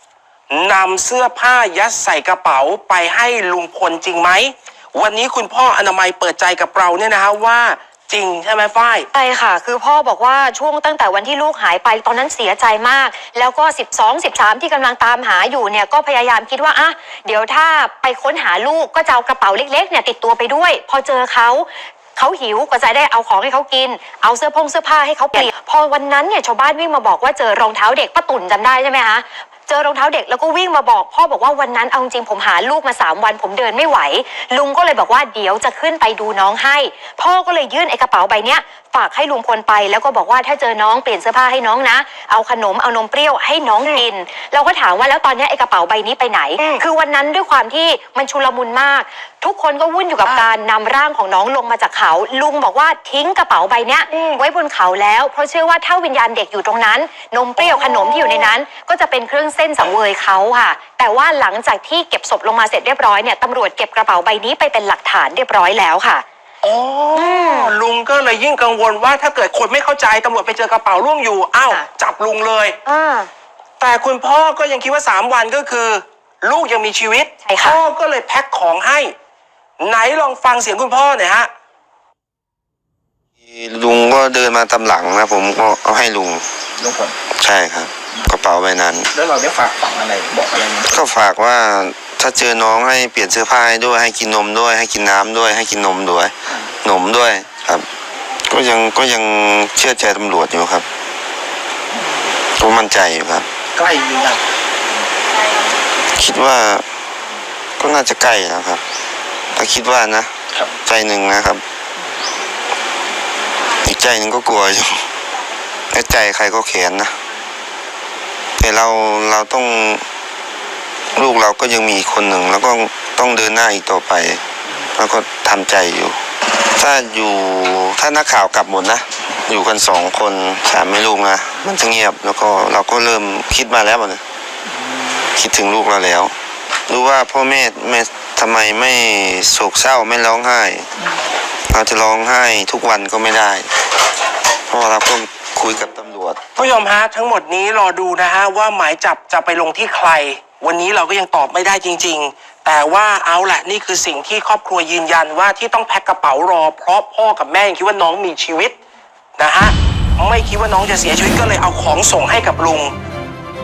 นำเสื้อผ้ายัดใส่กระเป๋าไปให้ลุงพลจริงไหม วันนี้คุณพ่ออนามัยเปิดใจกับเราเนี่ยนะฮะว่าจริงใช่ไหมฝ้าย ใช่ค่ะ คือพ่อบอกว่าช่วงตั้งแต่วันที่ลูกหายไปตอนนั้นเสียใจมาก แล้วก็ 12 13 ที่กำลังตามหาอยู่เนี่ยก็พยายามคิดว่าอะเดี๋ยวถ้าไปค้นหาลูกก็จะเอากระเป๋าเล็กๆเนี่ยติดตัวไปด้วย พอเจอเขา เขาหิวก็จะได้เอาของให้เขากิน เอาเสื้อผงเสื้อผ้าให้เขาเปลี่ยนพอวันนั้นเนี่ยชาวบ้านวิ่งมาบอกว่าเจอรองเท้าเด็กป้าตุ่นจำได้ใช่ไหมคะ เจอรองเท้าเด็กแล้วก็วิ่งมาบอก พ่อบอกว่าวันนั้นเอาจริงผมหาลูกมาสามวัน ผมเดินไม่ไหว ลุงก็เลยบอกว่าเดี๋ยวจะขึ้นไปดูน้องให้ พ่อก็เลยยื่นไอ้กระเป๋าใบเนี้ยฝากให้ลุงพลไป แล้วก็บอกว่าถ้าเจอน้องเปลี่ยนเสื้อผ้าให้น้องนะ เอาขนมเอานมเปรี้ยวให้น้องกิน เราก็ถามว่าแล้วตอนเนี้ยไอ้กระเป๋าใบนี้ไปไหน คือวันนั้นด้วยความที่มันชุลมุนมาก ทุกคนก็วุ่นอยู่กับการนำร่างของน้องลงมาจากเขา ลุงบอกว่าทิ้งกระเป๋าใบเนี้ยไว้บนเขาแล้ว เพราะเชื่อว่าถ้าวิญญาณเด็กอยู่ตรงนั้น นมเปรี้ยวขนมที่อยู่ในนั้น ก็จะเป็นเครื่องเส้นสังเวยเขาค่ะ แต่ว่าหลังจากที่เก็บศพลงมาเสร็จเรียบร้อยเนี่ยตำรวจเก็บกระเป๋าใบนี้ไปเป็นหลักฐานเรียบร้อยแล้วค่ะอ๋อลุงก็เลยยิ่งกังวลว่าถ้าเกิดคนไม่เข้าใจตำรวจไปเจอกระเป๋าร่วงอยู่อ้าวค่ะ จับลุงเลย อ่า แต่คุณพ่อก็ยังคิดว่าสามวันก็คือ ลูกยังมีชีวิตใช่ค่ะ พ่อก็เลยแพ็คของให้ ไหนลองฟังเสียงคุณพ่อหน่อยฮะ ลุงก็เดินมาตำหลังนะผมก็เอาให้ลุง ลุงพลใช่ครับ กระเป๋าใบนั้น แล้วเราได้ฝากฝังอะไรบอกอะไรไหมก็ฝากว่าถ้าเจอน้องให้เปลี่ยนเสื้อผ้าให้ด้วยให้กินนมด้วย ให้กินน้ำด้วย ให้กินนมด้วยนมด้วยครับ ก็ยังก็ยังเชื่อใจตำรวจอยู่ครับก็มั่นใจอยู่ครับ ใกล้หรือยังคิดว่าก็น่าจะใกล้นะครับ ถ้าคิดว่านะครับ ใจหนึ่งนะครับ อีกใจหนึ่งก็กลัวอยู่แต่ใจใครก็แขนนะ แต่เราเราต้องลูกเราก็ยังมีอีกคนหนึ่ง แล้วก็ต้องเดินหน้าอีกต่อไป แล้วก็ทำใจอยู่ ถ้าอยู่ถ้านักข่าวกลับหมดนะ อยู่กันสองคนสามไม่ลูกนะมันจะเงียบแล้วก็เราก็เริ่มคิดมาแล้วนะคิดถึงลูกเราแล้ว รู้ว่าพ่อแม่แม่ทำไมไม่โศกเศร้าไม่ร้องไห้ เราจะร้องไห้ทุกวันก็ไม่ได้ เพราะว่าเราก็ คุยกับตำรวจ ผู้ชมฮะทั้งหมดนี้รอดูนะฮะว่าหมายจับจะไปลงที่ใคร วันนี้เราก็ยังตอบไม่ได้จริง ๆ แต่ว่าเอาแหละนี่คือสิ่งที่ครอบครัวยืนยันว่าที่ต้องแพ็คกระเป๋ารอ เพราะพ่อกับแม่ยังคิดว่าน้องมีชีวิตนะฮะไม่คิดว่าน้องจะเสียชีวิตก็เลยเอาของส่งให้กับลุง